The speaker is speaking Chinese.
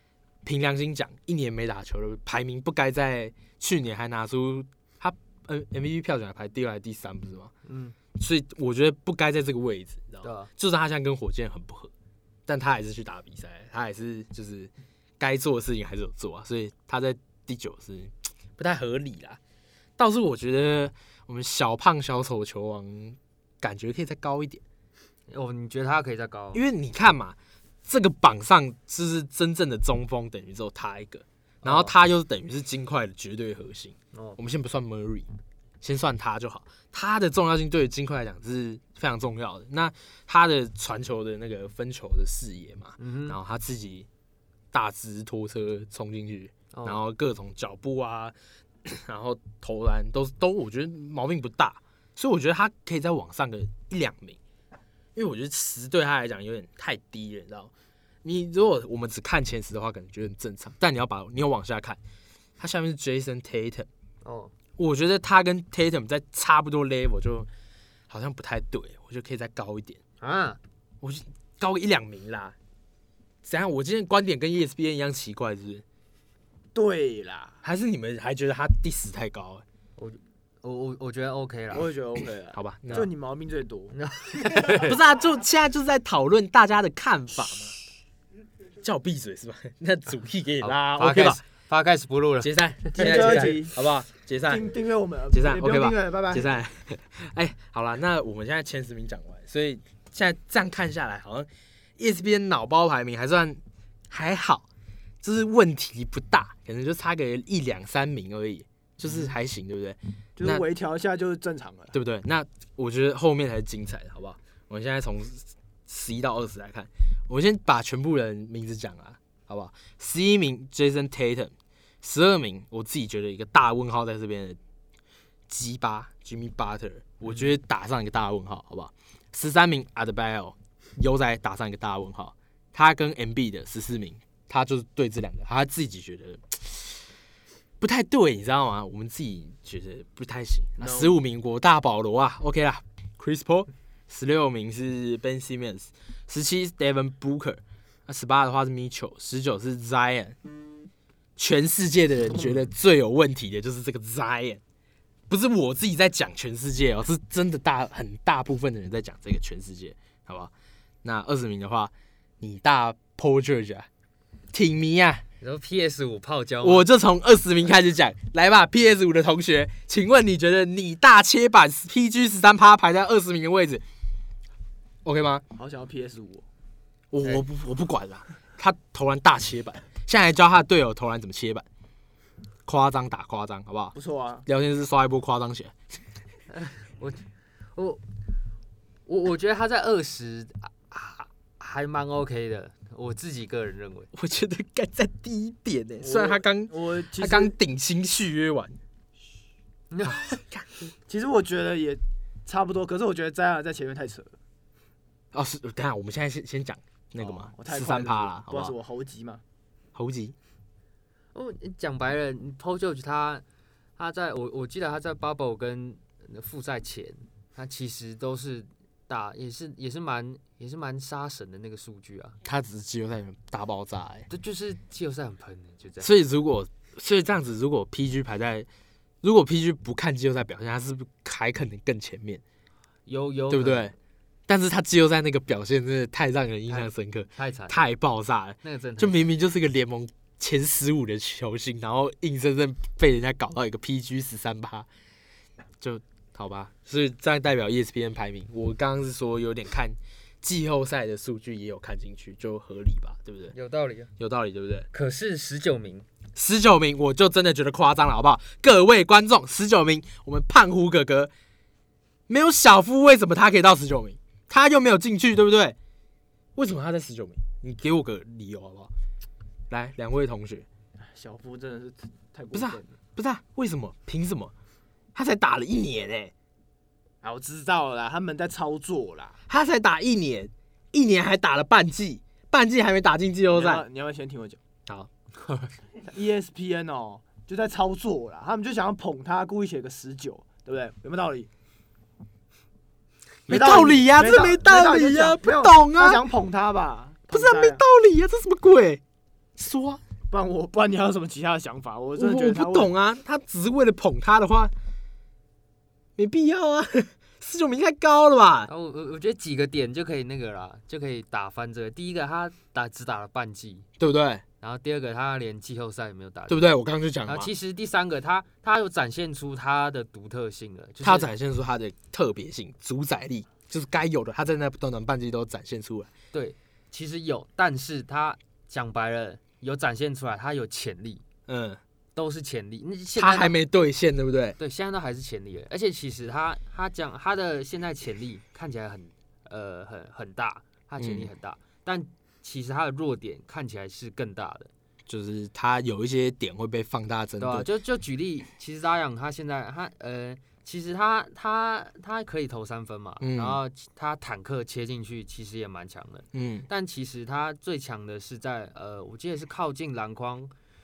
凭良心讲，一年没打球了，排名不该在去年还拿出他呃 MVP 票选还排第二还是第三，不是吗？嗯，所以我觉得不该在这个位置，你知道吗对？啊，就算他现在跟火箭很不合，但他还是去打比赛，他还是就是该做的事情还是有做啊，所以他在第九是不太合理啦。倒是我觉得我们小胖小丑球王感觉可以再高一点，哦，你觉得他可以再高？因为你看嘛，这个榜上就是真正的中锋等于只有他一个，然后他又等于是金块的绝对核心。哦我，们先不算 Murray，先算他就好。他的重要性对于金块来讲是非常重要的。那他的传球的那个分球的视野嘛，嗯然哼，后他自己大直拖车冲进去，哦然后各种脚步啊， 然后投篮都都我觉得毛病不大，所以我觉得他可以再往上个一两名，因为我觉得十对他来讲有点太低了，你知道吗？你如果我们只看前十的话，可能觉得很正常，但你要把你要往下看，他下面是 Jason Tatum。哦，我觉得他跟 Tatum 在差不多 level 就好像不太对，我觉得可以再高一点，啊，我就高个一两名啦。怎样？我今天观点跟 E ESPN 一样奇怪，是不是？对啦，还是你们还觉得他第十太高、了？我我我觉得 OK 啦，我也觉得 OK 啦。好吧，那 就你毛病最多，不是啊，就现在就是在讨论大家的看法嘛。 叫我闭嘴是吧？那主题给你拉好，OK 吧？发开始不录了，解散，今天现在最后一解集散，好不好？解散，订订阅我们，解散也不用 OK 吧订阅了，拜拜解。散。哎、好了，那我们现在前十名讲完，所以现在这样看下来，好像 E ESPN 脑包排名还算还好，就是问题不大，可能就差个一两三名而已，就是还行，对不对？就是那微调一下就是正常了。对不对？那我觉得后面才是精彩的，好不好？我们现在从十一到二十来看，我先把全部人名字讲啊，好不好？十一名 Jason Tatum，十二名我自己觉得一个大问号在这边的鸡巴 Jimmy Butler，我觉得打上一个大问号，好不好？十三名 a d b a l 悠哉打上一个大问号，他跟 MB 的十四名，他就是对这两个他自己觉得。不太对，你知道吗？我们自己觉得不太行。那 No 十五名国大保罗啊，OK 啦，Chris Paul。十六名是 Ben Simmons，十七 Devin Booker，那十八的话是 Mitchell，十九是 Zion。全世界的人觉得最有问题的就是这个 Zion，不是我自己在讲全世界哦，是真的大很大部分的人在讲这个全世界，好不好？那二十名的话，你大 Paul George 啊，挺迷啊，你说 PS 五泡椒吗，我就从二十名开始讲，来吧，PS 五的同学，请问你觉得你大切板 PG 十三趴排在二十名的位置，OK 吗？好想要 PS 五，哦我我不我不管了，他投篮大切板，现在还教他的队友投篮怎么切板，夸张打夸张，好不好？不错啊，聊天室刷一波夸张起来，我我我觉得他在二十还还蛮 OK 的，我自己个人认为。我觉得该在低一点呢、 虽然他刚欸我其他实刚顶薪续约完，其实我觉得也差不多，可是我觉得詹尔在前面太扯了。哦是，等一下我们现在先先讲那个嘛哦，我太十快了三趴啦，好不不知道是好？我猴急嘛，猴急，哦，讲白了你，Paul George 他他在我我记得他在 Bubble 跟复赛前，他其实都是打也是也是蛮也是蛮杀神的那个数据啊，他只是季后赛里面大爆炸哎、这就是季后赛很喷的，就这样。所以如果所以这样子，如果 PG 排在，如果 PG 不看季后赛表现，他是不是还可能更前面，有有对不可能？对？但是他季后赛那个表现真的太让人印象深刻，太惨了，太爆炸了，那个真的就很明明就是个联盟前十五的球星，然后硬生生被人家搞到一个 PG 十三趴，就好吧。所以这样代表 E ESPN 排名，我刚刚是说有点看季后赛的数据也有看进去，就合理吧，对不对？有道理啊。有道理，对不对？可是十九名，十九名，我就真的觉得夸张了，好不好？各位观众，十九名，我们胖虎哥哥没有小夫，为什么他可以到十九名？他又没有进去，对不对？为什么他在十九名？你给我个理由好不好？来，两位同学，小夫真的是太不过是分啊了。不是啊，为什么？凭什么？他才打了一年哎、啊，我知道了啦，他们在操作啦。他才打一年，一年还打了半季，半季还没打进季后你要不赛要。你要不要先听我讲 好， ？ESPN 哦，就在操作啦，他们就想要捧他，故意写个十九，对不对？有没有道理？没道理呀、这没道理呀、不没有懂他啊，想捧他吧？不是啊，捧他没呀道理呀、这什么鬼？说啊、不然我不然你还有什么其他的想法？我我真的觉得他不懂啊，他只是为了捧他的话，没必要啊。 四九名太高了吧？然后我我我觉得几个点就可以那个啦，就可以打翻这个。第一个他打只打了半季，对不对？然后第二个他连季后赛也没有打进对不对？我刚刚就讲了然嘛后，其实第三个，他他有展现出他的独特性了，就是他展现出他的特别性、主宰力，就是该有的，他在那短短半季都展现出来。对，其实有，但是他讲白了，有展现出来，他有潜力，嗯，都是潜力。那现在他都还没兑现，对不对？对，现在都还是潜力了，而且其实他他讲他的现在潜力看起来很呃很很大，他潜力嗯很大，但其实他的弱点看起来是更大的，就是他有一些点会被放大针对吧、啊对。就就举例，其实扎养他现在他呃，其实他他他可以投三分嘛，嗯然后他坦克切进去其实也蛮强的。嗯，但其实他最强的是在呃，我记得是靠近篮筐，